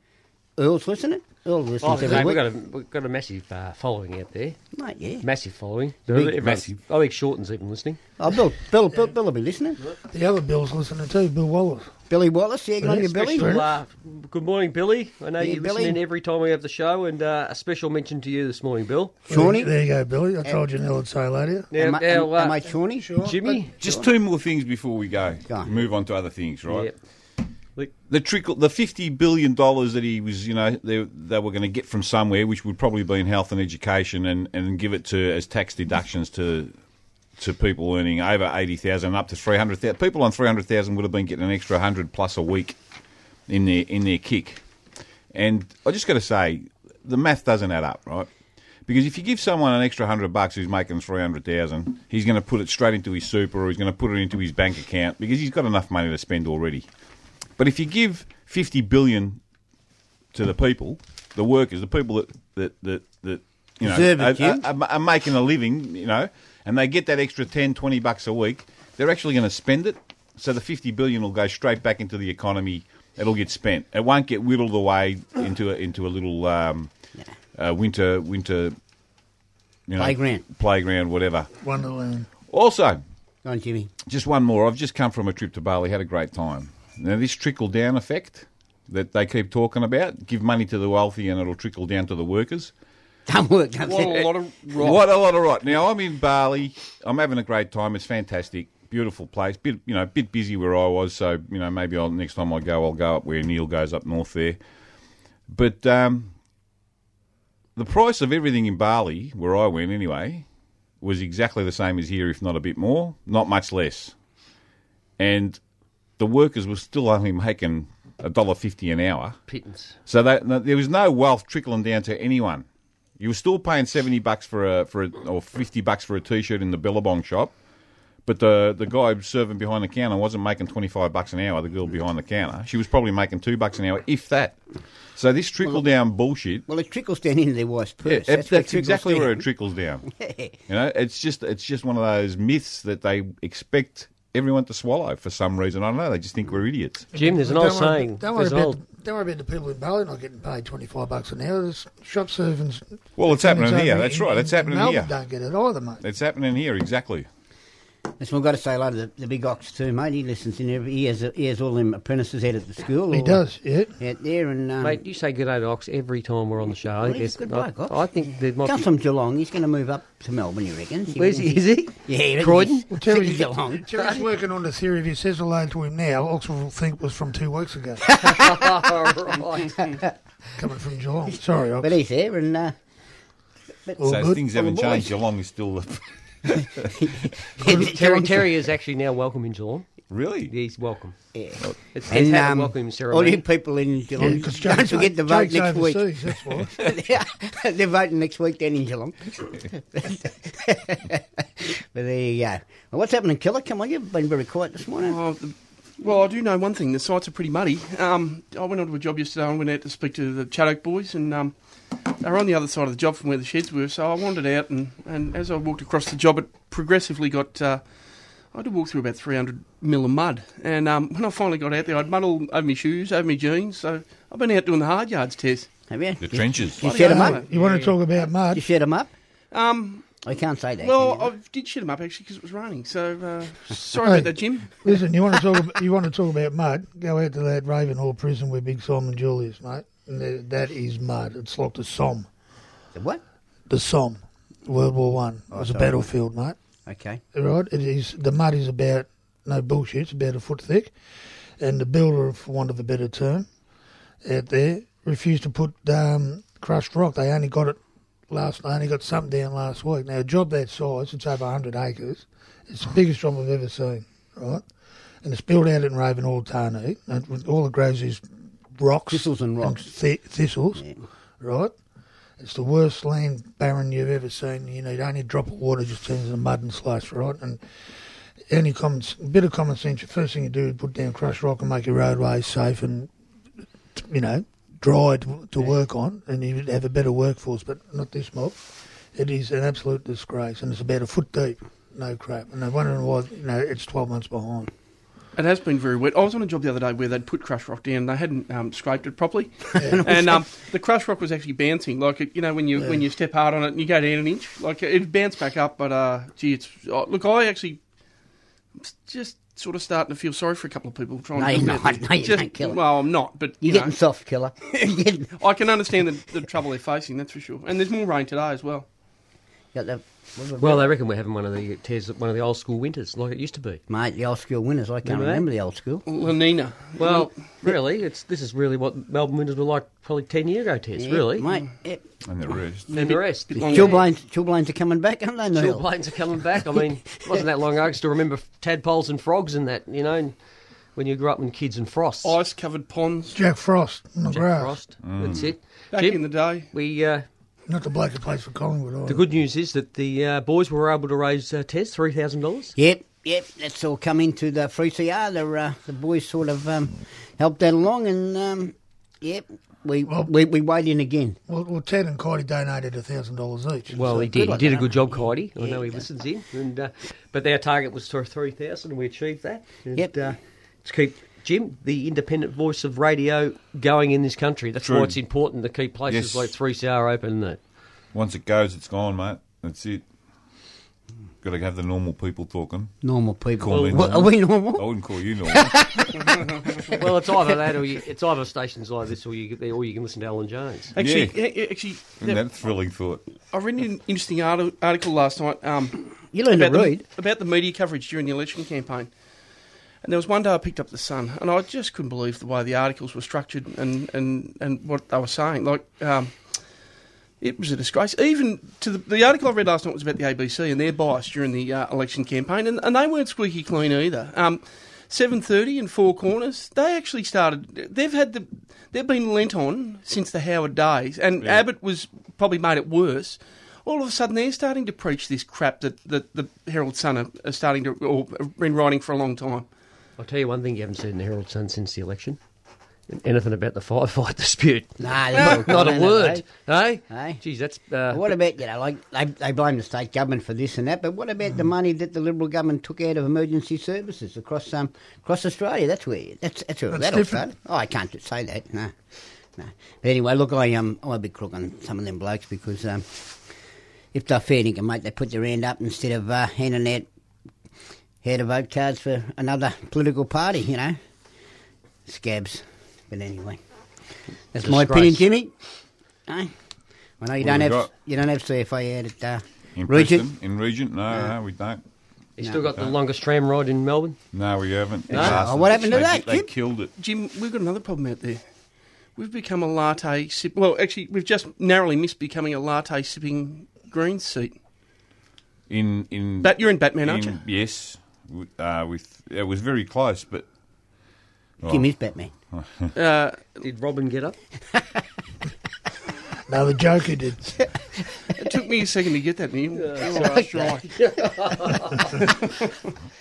Earl's listening. Earl listens Oh, every mate, week. we've got a we've got a massive uh, following out there. Mate, yeah. Massive following. Everyone- massive. I think Shorten's even listening. Oh, Bill, Bill, Bill, Bill will be listening. The other Bill's listening too, Bill Wallace. Billy Wallace, yeah, good on you, Billy. Special, uh, good morning, Billy. I know Yeah, you Billy. listen in every time we have the show, and uh, a special mention to you this morning, Bill. Shawnee. There you go, Billy. I told you Nell would say later. Now, am, I- am- now, uh, am I Shawnee? Jimmy. just two more things before we go. Go on. Move on to other things, right? Yep. Look, the trickle, the fifty billion dollars that he was, you know, they, they were going to get from somewhere, which would probably be in health and education, and, and give it to as tax deductions to to people earning over eighty thousand up to three hundred thousand. People on three hundred thousand would have been getting an extra hundred plus a week in their in their kick. And I just got to say, the math doesn't add up, right? Because if you give someone an extra hundred bucks who's making three hundred thousand, he's going to put it straight into his super, or he's going to put it into his bank account because he's got enough money to spend already. But if you give fifty billion to the people, the workers, the people that that that, that you know Deserve it, are, Jim. are- are making a living, you know, and they get that extra 10, 20 bucks a week, they're actually going to spend it. So the fifty billion will go straight back into the economy. It'll get spent. It won't get whittled away into a, into a little um, uh, winter winter you know, Playground. playground, whatever. Wonderland. Also, Go on, Jimmy. just one more. I've just come from a trip to Bali, had a great time. Now, this trickle down effect that they keep talking about give money to the wealthy and it'll trickle down to the workers. Don't work, don't What say. a lot of rot. What a lot of right. Now, I'm in Bali. I'm having a great time. It's fantastic. Beautiful place. Bit, you know, a bit busy where I was. So, you know, maybe I'll, next time I go, I'll go up where Neil goes up north there. But um, the price of everything in Bali, where I went anyway, was exactly the same as here, if not a bit more, not much less. And the workers were still only making a dollar fifty an hour. pittance. So that, no, there was no wealth trickling down to anyone. You were still paying seventy bucks for a for a, or fifty bucks for a t-shirt in the Billabong shop, but the the guy serving behind the counter wasn't making twenty five bucks an hour. The girl behind the counter, she was probably making two bucks an hour, if that. So this trickle down bullshit. Well, it trickles down into their wife's Yeah, it- purse. where that's it trickles exactly where it down. trickles down. You know, it's just it's just one of those myths that they expect everyone to swallow for some reason. I don't know. They just think we're idiots. Jim, there's an Don't old worry- saying. Don't worry, There's an about, old the- don't worry about the people in Bali not getting paid 25 bucks an hour. There's shop servants. Well, it's servants happening over here. in- That's right. It's in happening Melbourne here. don't get it either, mate. It's happening here exactly. That's what I've got to say hello to the, the big ox too, mate. He listens in every. He has, he has all them apprentices out at the school. He all does, yeah. Out there and um, Mate, you say good day to Ox every time we're on the show. I well, think he's a there's- good bloke, Ox. I, I think there might comes be... from Geelong. He's going to move up to Melbourne, you reckon? Where's he? Is he? Yeah, he reckons Croydon? he's- Terry- he's Geelong. Terry's working on the theory if he says hello to him now, Oxford will think it was from two weeks ago, right. coming from Geelong. Sorry, Ox. But he's there and. Uh, All so good? things All Oh, haven't the boys. changed. Geelong is still the Terry, Terry is actually now welcome in Geelong. really. He's welcome. Yeah. It's, it's And, had um, a welcome all you ceremony. people in Geelong, Because don't Jake's- forget to vote Jake's next week. overseas, That's why. They're voting next week down in Geelong. but there you go. Well, eh, what's happening, Killer? Come on, you've been very quiet this morning. Oh, the, well, I do know one thing. The sites are pretty muddy. Um, I went onto a job yesterday. I went out to speak to the Chaddock boys, and um, they were on the other side of the job from where the sheds were. So I wandered out, and, and as I walked across the job, it progressively got. Uh, I had to walk through about 300 mil of mud, and um, when I finally got out there, I'd mud all over my shoes, over my jeans. So I've been out doing the hard yards test. Have you? The trenches. You set them hell. up? You want to talk about mud? You set them up? Um, I can't say that. well, can you? I did shit them up actually because it was raining. So uh, sorry about that, Jim. Listen, you want to talk. About, you want to talk about mud? Go out to that Ravenhall prison where Big Simon Julius, mate. And th- that is mud. It's like the Somme. The what? The Somme, World War One. It was a sorry. battlefield, mate. Okay. Right? It is. The mud is about no bullshit. It's about a foot thick, and the builder, for want of a better term, out there refused to put um, crushed rock. They only got it last. They only got something down last week. Now, a job that size, it's over hundred acres. It's the biggest job I've ever seen. Right? And it's built out in Ravenhall, Tarnee, and with all it grows is rocks, Thistles and rocks. thi- thistles. Right? It's the worst land barren you've ever seen. You need only a drop of water just turns into mud and slush, right? And any common, bit of common sense, the first thing you do is put down crushed rock and make your roadways safe and, you know, dry to, to work on, and you'd have a better workforce, but not this mob. It is an absolute disgrace, and it's about a foot deep. No crap. And they're wondering why, you know, it's 12 months behind. It has been very wet. I was on a job the other day where they'd put crushed rock down. They hadn't um, scraped it properly, and um, the crushed rock was actually bouncing. Like it, you know, when you when you step hard on it and you go down an inch, like it bounced back up. But uh, gee, it's oh, look. I actually I'm s- just sort of starting to feel sorry for a couple of people trying. No, to you're get out not. there. No, you Just- don't, Kelly. Well, I'm not, but you You're know, getting soft, Killer. You're getting, I can understand the, the trouble they're facing. That's for sure. And there's more rain today as well. got the, Well, they reckon we're having one of the tears, one of the old school winters, like it used to be. mate, the old school winners. I can't Remember that? remember the old school. La Nina. Well, really, it's this is really what Melbourne winters were like probably ten year ago. Tears, Yeah, really. Mate, yeah. and the rest. And the rest. Bit longer. Chilblains, Chilblains are coming back, aren't they, Still Neil? planes are coming back. I mean, it wasn't that long ago. I can still remember tadpoles and frogs and that. You know, and when you grew up with kids and frosts. ice covered ponds Jack Frost on the Jack grass. Frost. That's it. back Jim, in the day. we uh, Not the bloke who plays for Collingwood. either. the good news is that the uh, boys were able to raise uh, Tez three thousand dollars. Yep, yep. That's all come into the free CR. The uh, the boys sort of um, helped that along, and um, yep, we, Well- we we weighed in again. Well, well, Ted and Cody donated thousand dollars each. Well, So- he did. He on did a you. good job, Cody. I Yeah, know he he listens in. And uh, but our target was for three thousand, and we achieved that. And, Yep. Uh, to keep Jim, the independent voice of radio, going in this country. That's True. why it's important to keep places Yes. like Three CR open. and That Once it goes, it's gone, mate. That's it. Got to have the normal people talking. Normal people. Call me What, normal. are we I normal? wouldn't call you normal. Well, it's either that or you, it's either stations like this or you or you can listen to Alan Jones. Actually, Yeah. a- a- actually, Isn't that a thrilling thought? I read an interesting arti- article last night. Um, You learn to about the- read. about the media coverage during the election campaign. And there was one day I picked up the Sun, and I just couldn't believe the way the articles were structured and and, and what they were saying. Like, um, it was a disgrace. Even to the, the article I read last night was about the ABC and their bias during the uh, election campaign, and, and they weren't squeaky clean either. Um, Seven thirty and Four Corners. They actually started. They've had the. They've been lent on since the Howard days, and Abbott was probably made it worse. All of a sudden, they're starting to preach this crap that, that the Herald Sun are, are starting to, or have been writing for a long time. I'll tell you one thing you haven't seen in the Herald Sun since the election. Anything about the firefight dispute. Nah, they're all Not gone, a ain't word. they? Hey? Hey. Geez, that's. Uh, What about you know, like they, they blame the state government for this and that, but what about the money that the Liberal government took out of emergency services across um, across Australia? That's where that's that's where That's that all different. started. Oh, I can't say that. No, no. But anyway, look, I um, I'm a bit crook on some of them blokes because um, if they're fair dinkum, mate, they put their hand up instead of uh, handing out how to vote cards for another political party, you know. Scabs. But anyway. That's my opinion, Disgrace. Jimmy. Eh? I know you What have don't we have got? you don't have CFA out at uh, In Regent. Preston? In Regent? No, no, we don't. You No, still got the don't. longest tram ride in Melbourne? No, we haven't. No? Disaster. Oh, what happened to They- that, They kid? killed it. Jim, we've got another problem out there. We've become a latte sip. Well, actually, we've just narrowly missed becoming a latte sipping Greens seat. In in Bat, you're in Batman, aren't in- you? Yes, w- uh, with it was very close, but Jim is Batman. Uh, Did Robin get up? No, the Joker did. it took me a second to get that. Neil. You're all right, you're all right.